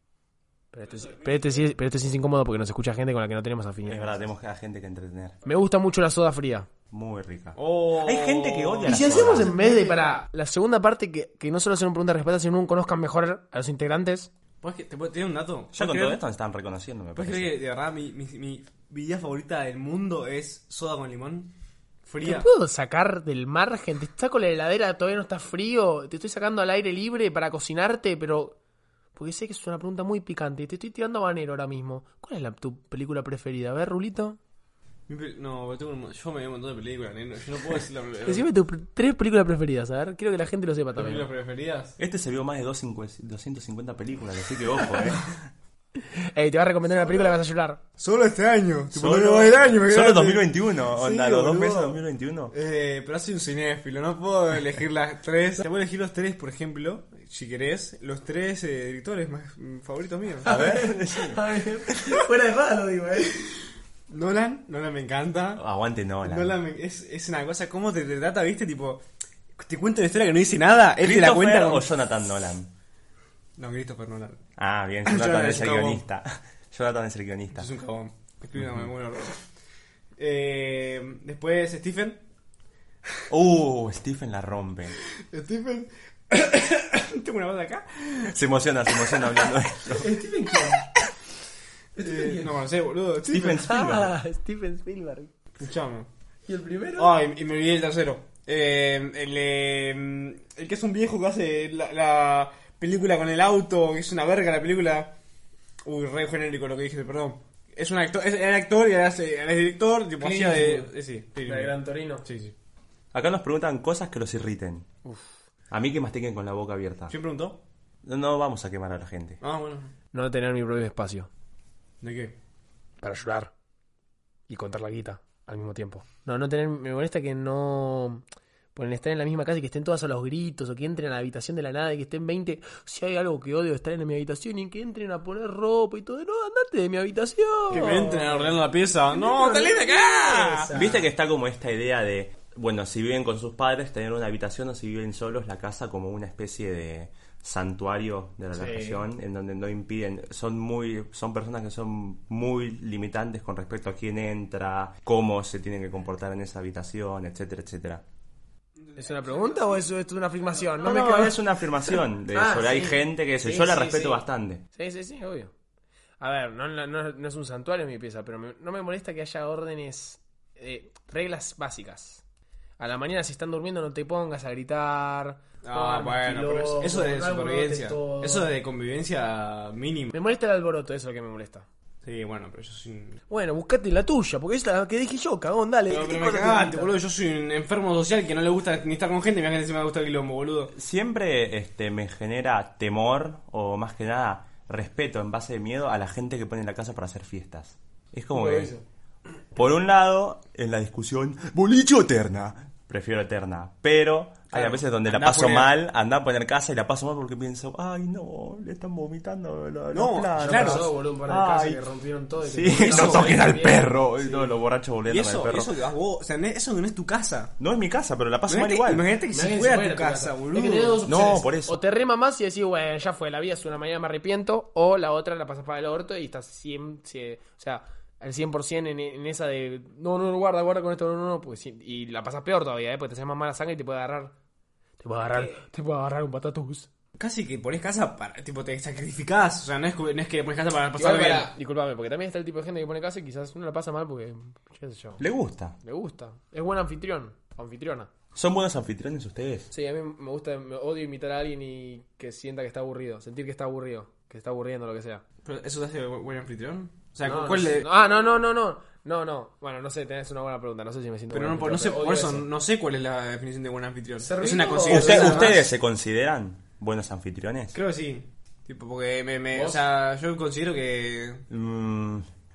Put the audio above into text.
Pero este, sí- pero este sí, pero este sí es incómodo porque nos escucha gente con la que no tenemos Es afinidad. verdad, tenemos a gente que entretener. Me gusta mucho la soda fría. Muy rica. Oh. Hay gente que odia Y la si soda. hacemos en vez de para la segunda parte, que, que no solo hacer una pregunta de respuesta, sino un conozcan mejor a los integrantes. ¿Puedes que, te, puedo- ¿Tiene un dato? Ya ¿eh? ¿Puedes con creer? todo esto me están reconociendo, me ¿Puedes parece. creer que de verdad mi, mi, mi bebida favorita del mundo es soda con limón? ¿Te Fría. puedo sacar del margen? Te saco la heladera, todavía no está frío. Te estoy sacando al aire libre para cocinarte, pero. Porque sé que es una pregunta muy picante. Te estoy tirando banero ahora mismo. ¿Cuál es la- tu película preferida? A ver, Rulito. Mi pel- No, pero tengo un mon- yo me veo un montón de películas, neno. Yo no puedo decir la Decime tus pr- tres películas preferidas. A ver, quiero que la gente lo sepa las también. películas preferidas. Este se vio más de 250 250 películas, así que ojo, eh. Ey, Eh, te va a recomendar una película que vas a llorar. Solo este año. Solo, solo 2021, onda, los dos boludo. meses de 2021. Eh, pero soy un cinéfilo, no puedo elegir las tres. Te puedo elegir los tres, por ejemplo, si querés, los tres eh, directores más mm, favoritos míos. A ver, Fuera de paz lo digo, eh. Nolan, Nolan me encanta. aguante Ah, Nolan. Nolan me- es, es una cosa, cómo te te trata, viste, tipo, te cuenta una historia que no dice nada, él te la ¿Christopher cuenta o con... Jonathan Nolan? No, Christopher Nolan. Ah, bien, Jonathan Jonathan es el Cabo. guionista. Jonathan es el guionista. Es un cabón. Escribe una memoria horrorosa. Eh, después Stephen. Uh, Stephen la rompe. Stephen. Tengo una voz acá. Se emociona, se emociona hablando de esto. Eh, no conocés, boludo. Stephen Stephen. Spielberg. Ah, Steven Spielberg. Escuchame. ¿Y el primero? Ay, y me olvidé el tercero. Eh, el, eh, el que es un viejo que hace la, la película con el auto, que es una verga la película. Uy, re genérico lo que dije, perdón. Es un actor, es, era actor y ahora es, ahora es director, tipo Clint hacía de. Eastwood. eh, sí, sí, La de Gran Torino. Sí, sí. Acá nos preguntan cosas que los irriten. A mí que mastiquen con la boca abierta. ¿Quién preguntó? No, no vamos a quemar a la gente. Ah, bueno. No tener mi propio espacio. ¿De qué? Para llorar. Y contar la guita al mismo tiempo. No, no tener. Me molesta que no. Pueden estar en la misma casa y que estén todas a los gritos, o que entren a la habitación de la nada y que estén 20. Si hay algo que odio, estar en mi habitación y que entren a poner ropa y todo. No, andate de mi habitación. Que me entren a ordenar la pieza. ¡No, salí de acá! Viste que está como esta idea de, bueno, si viven con sus padres, tener una habitación o si viven solos, la casa como una especie de santuario de relajación en donde no impiden, son muy, son personas que son muy limitantes con respecto a quién entra, cómo se tienen que comportar en esa habitación, etcétera, etcétera. ¿Es una pregunta o es, es una afirmación? No, No, no, me cagas. es una afirmación de Ah, eso, hay sí. gente que dice, Sí, yo la sí, respeto sí. bastante. Sí, sí, sí, obvio. A ver, no, no- no- no es un santuario mi pieza, pero me- no me molesta que haya órdenes, eh, reglas básicas. A la mañana si están durmiendo no te pongas a gritar. no Ah, armes bueno, pero eso, quilombo, eso de no alborotes supervivencia. todo. Eso de convivencia mínima. Me molesta el alboroto, eso es lo que me molesta. Sí, bueno, pero yo soy un... Bueno, buscate la tuya, porque es la que dije yo, cagón, dale. Pero, pero me Corta tu cagaste, guita. boludo. Yo soy un enfermo social que no le gusta ni estar con gente. Mira que encima me gusta el quilombo, boludo. Siempre este, me genera temor o más que nada respeto en base de miedo a la gente que pone en la casa para hacer fiestas. Es como que... Por un lado, en la discusión, boliche o terna. Prefiero terna, pero hay Claro. a veces donde la Andá a paso poner- mal, andá a poner casa y la paso mal porque pienso, ay no, le están vomitando la, No, la claro. boludo, un par de casas Ay. que rompieron todo. y Sí, que- no toquen al bien. perro, y todos los borrachos Y volviendo al eso, perro. eso que vas vos. O sea, ne- eso que no es tu casa. No es mi casa, pero la paso mal Imagínate, igual. imagínate que Imagínate si si fuera tu fuera casa, boludo. Es que tenés dos No, opciones. por eso. O te remamás y decís, bueno, ya fue, la vida es una mañana, me arrepiento. O la otra la pasas para el orto y estás siempre. O sea, al 100% en, en esa de no, no, no, guarda, guarda con esto, no, no, no, porque si- y la pasas peor todavía, ¿eh? porque te haces más mala sangre y te puede agarrar, te puede agarrar, te puede agarrar un patatús. Casi que pones casa para. Tipo, te sacrificás. O sea, no es, no es que pones casa para pasar Igual bien. para- Disculpame, porque también está el tipo de gente que pone casa y quizás uno la pasa mal porque, qué sé yo, Le gusta. le gusta. Es buen anfitrión, anfitriona. ¿Son buenos anfitriones ustedes? Sí, a mí me gusta, me odio imitar a alguien y que sienta que está aburrido, sentir que está aburrido, que está aburriendo lo que sea. Pero ¿Eso te hace bu- buen anfitrión? O sea, No, ¿cuál no de- sé. Ah, no, no, no, no. No, no. Bueno, no sé, tenés una buena pregunta. No sé si me siento Pero buen no, no sé, anfitrión, por pero eso, odio no sé cuál es la definición de buen anfitrión. ¿Servido Es una o- consigna. ¿Usted- nada más. ¿Ustedes se consideran buenos anfitriones? Creo que sí. Tipo, porque me, me- o ¿Vos? sea, yo considero que, Mm,